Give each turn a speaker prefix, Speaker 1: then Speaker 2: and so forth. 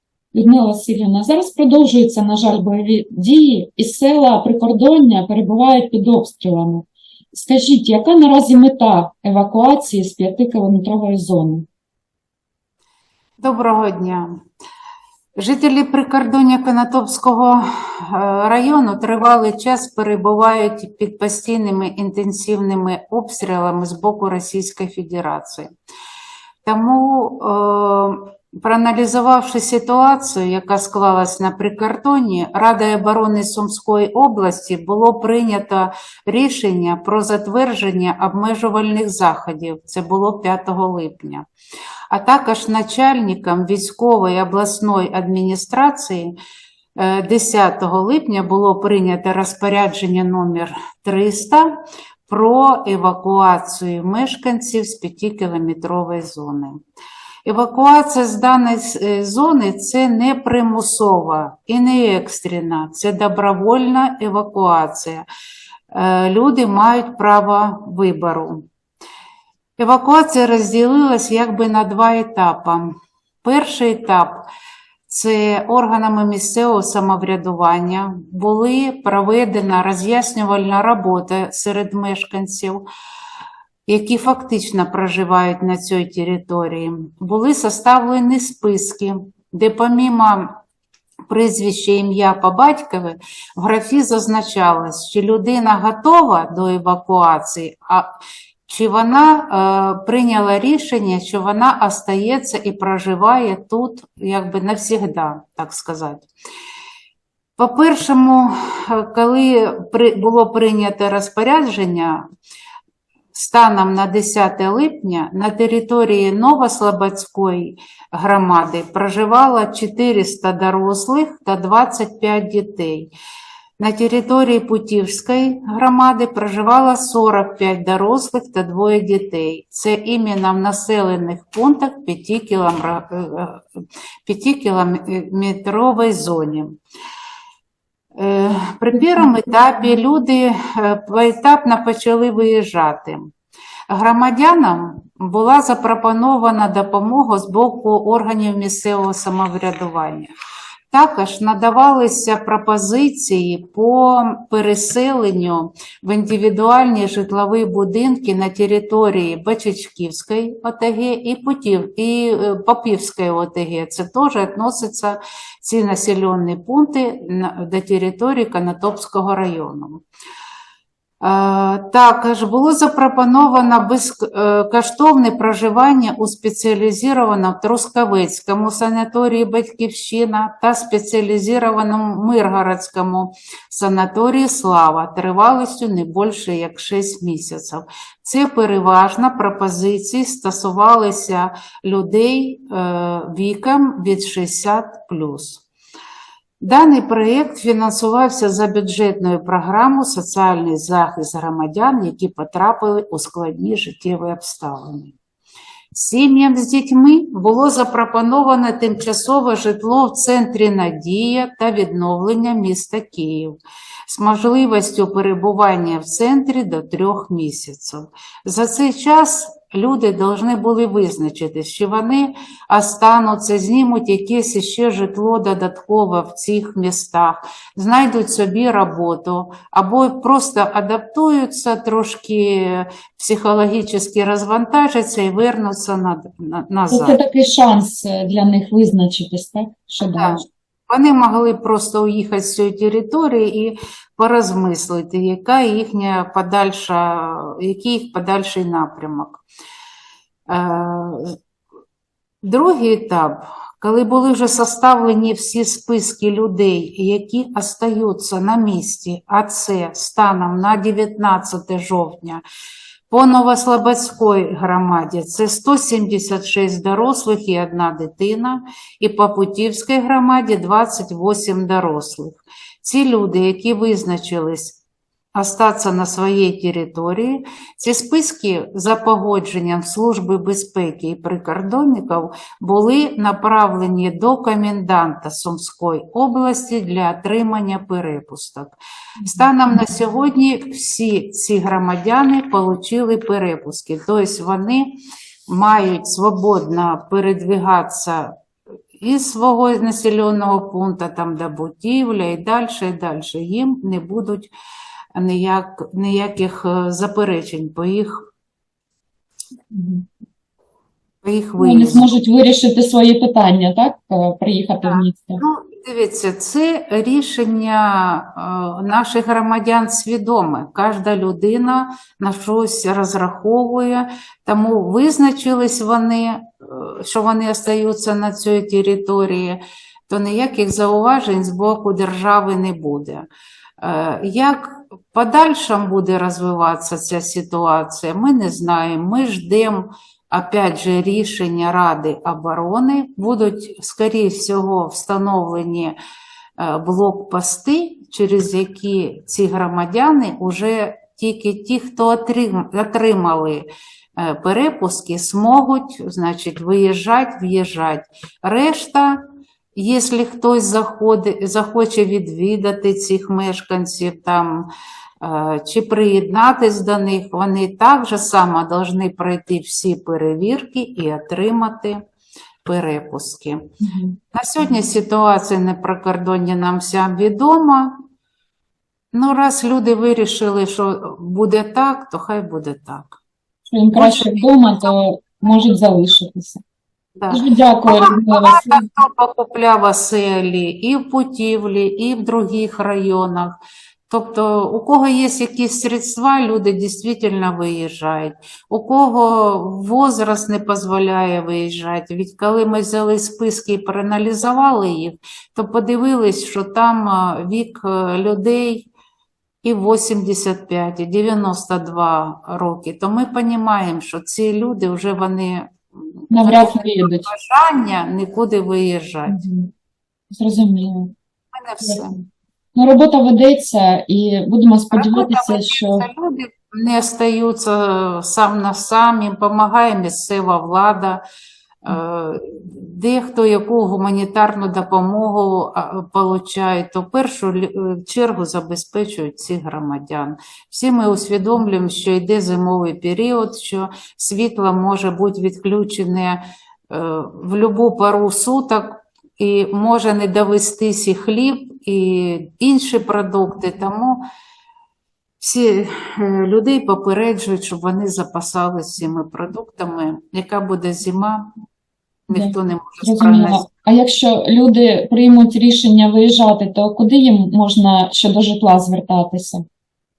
Speaker 1: Людмила Васильівна, зараз продовжуються, на жаль, бойові дії, і села прикордоння перебувають під обстрілами. Скажіть, яка наразі мета евакуації з 5-кілометрової зони?
Speaker 2: Доброго дня. Жителі прикордоння Конотопського е, району тривалий час перебувають під постійними інтенсивними обстрілами з боку Російської Федерації. Тому, е, проаналізувавши ситуацію, яка склалась на прикордонні, Радою оборони Сумської області було прийнято рішення про затвердження обмежувальних заходів. Це було 5 липня а також начальником військової обласної адміністрації е, 10 липня було прийнято розпорядження номер 300 про евакуацію мешканців з 5-кілометрової зони. Евакуація з даної е, зони це не примусова і не екстрена, це добровольна евакуація. Е, Люди мають право вибору. Евакуація розділилась якби на два етапи. Перший етап це органами місцевого самоврядування були проведена роз'яснювальна робота серед мешканців, які фактично проживають на цій території. Були составлені списки, де помімо прізвища ім'я по батькові в графі зазначалось, чи людина готова до евакуації, а чи вона е, прийняла рішення, що вона остається і проживає тут якби навсігда, так сказати. По-першому, е, коли було прийнято розпорядження, станом на 10 липня на території Новослободської громади проживало 400 дорослих та 25 дітей. На території Путівської громади проживало 45 дорослих та двоє дітей. Це іменно в населених пунктах 5-кілометровій зоні. Е, При першому етапі люди е, поетапно почали виїжджати. Громадянам була запропонована допомога з боку органів місцевого самоврядування. Також надавалися пропозиції по переселенню в індивідуальні житлові будинки на території Бачачківської ОТГ і Путів, і е, Попівської ОТГ. Це теж відносяться ці населені пункти до території Канатопського району. Е, Також було запропоновано безкоштовне проживання у спеціалізованому Трускавецькому санаторії Батьківщина та спеціалізованому Миргородському санаторії Слава тривалістю не більше як 6 місяців. Це переважно пропозиції стосувалися людей е, віком від 60 Даний проєкт фінансувався за бюджетною програмою «Соціальний захист громадян, які потрапили у складні життєві обставини. Сім'ям з дітьми було запропоновано тимчасове житло в центрі Надія та відновлення міста Київ з можливістю перебування в центрі до трьох місяців. За цей час люди повинні були визначити, що вони остануться, знімуть якесь ще житло додатково в цих містах, знайдуть собі роботу, або просто адаптуються, трошки психологічно розвантажаться і вернуться на, на,
Speaker 1: Це такий шанс для них визначитись, так? Що далі?
Speaker 2: Вони могли просто уїхати з цієї території і порозмислити, яка їхня подальша, який їх подальший напрямок. Е, Другий етап, Коли були вже составлені всі списки людей, які остаються на місці, а це станом на 19 жовтня, по Новослободській громаді це 176 дорослих і одна дитина, і по Путівській громаді 28 дорослих. Ці люди, які визначились остатися на своїй території, ці списки за погодженням Служби безпеки і прикордонників були направлені до коменданта Сумської області для отримання перепусток. Станом на сьогодні всі ці громадяни отримали перепуски, тобто вони мають свободно передвигатися із свого населеного пункту там до будівля і далі, і далі. Їм не будуть ніяк, ніяких е, заперечень по їх, по їх
Speaker 1: Вони зможуть вирішити свої питання, так? Е, Приїхати в
Speaker 2: Так.
Speaker 1: місто.
Speaker 2: Ну, дивіться, це рішення е, наших громадян свідоме. Кожна людина на щось розраховує, тому визначились вони, що вони остаються на цій території, то ніяких зауважень з боку держави не буде. Е, Як в буде розвиватися ця ситуація, ми не знаємо. Ми ждемо опять же, рішення Ради оборони будуть, скоріше всього, встановлені е, блокпости, через які ці громадяни вже тільки ті, хто отримали е, перепуски, зможуть, значить, виїжджати, в'їжджати. Решта, якщо хтось заходить, захоче відвідати цих мешканців там, е, чи приєднатись до них, вони так же само повинні пройти всі перевірки і отримати перепуски.
Speaker 1: Мгм.
Speaker 2: На сьогодні ситуація на прикордонні нам всім відома. Ну, раз люди вирішили, що буде так, то хай буде так.
Speaker 1: Що їм краще вдома, то можуть залишитися.
Speaker 2: Да.
Speaker 1: Дуже дякую,
Speaker 2: Багато- хто покупляв оселі і в Путівлі, і в других районах. Тобто, у кого є якісь средства, люди дійсно виїжджають. У кого возраст не дозволяє виїжджати. Від коли ми взяли списки і проаналізували їх, то подивились, що там вік е, людей і 85, і 92 роки. То ми розуміємо, що ці люди вже вони
Speaker 1: Навряд виїдуть.
Speaker 2: бажання нікуди виїжджати.
Speaker 1: Мгм. Зрозуміло.
Speaker 2: У мене все.
Speaker 1: Ну, робота ведеться і будемо сподіватися, що
Speaker 2: ведеться, люди не остаються сам на сам, їм допомагає місцева влада. Е, Дехто яку гуманітарну допомогу получає, то в першу е, чергу забезпечують цих громадян. Всі ми усвідомлюємо, що йде зимовий період, що світло може бути відключене е, в будь-яку пару суток, і може не довестись і хліб, і інші продукти. Тому всі людей попереджують, щоб вони запасалися цими продуктами. Яка буде зима, ніхто не може спрогнозувати.
Speaker 1: А якщо люди приймуть рішення виїжджати, то куди їм можна щодо житла звертатися?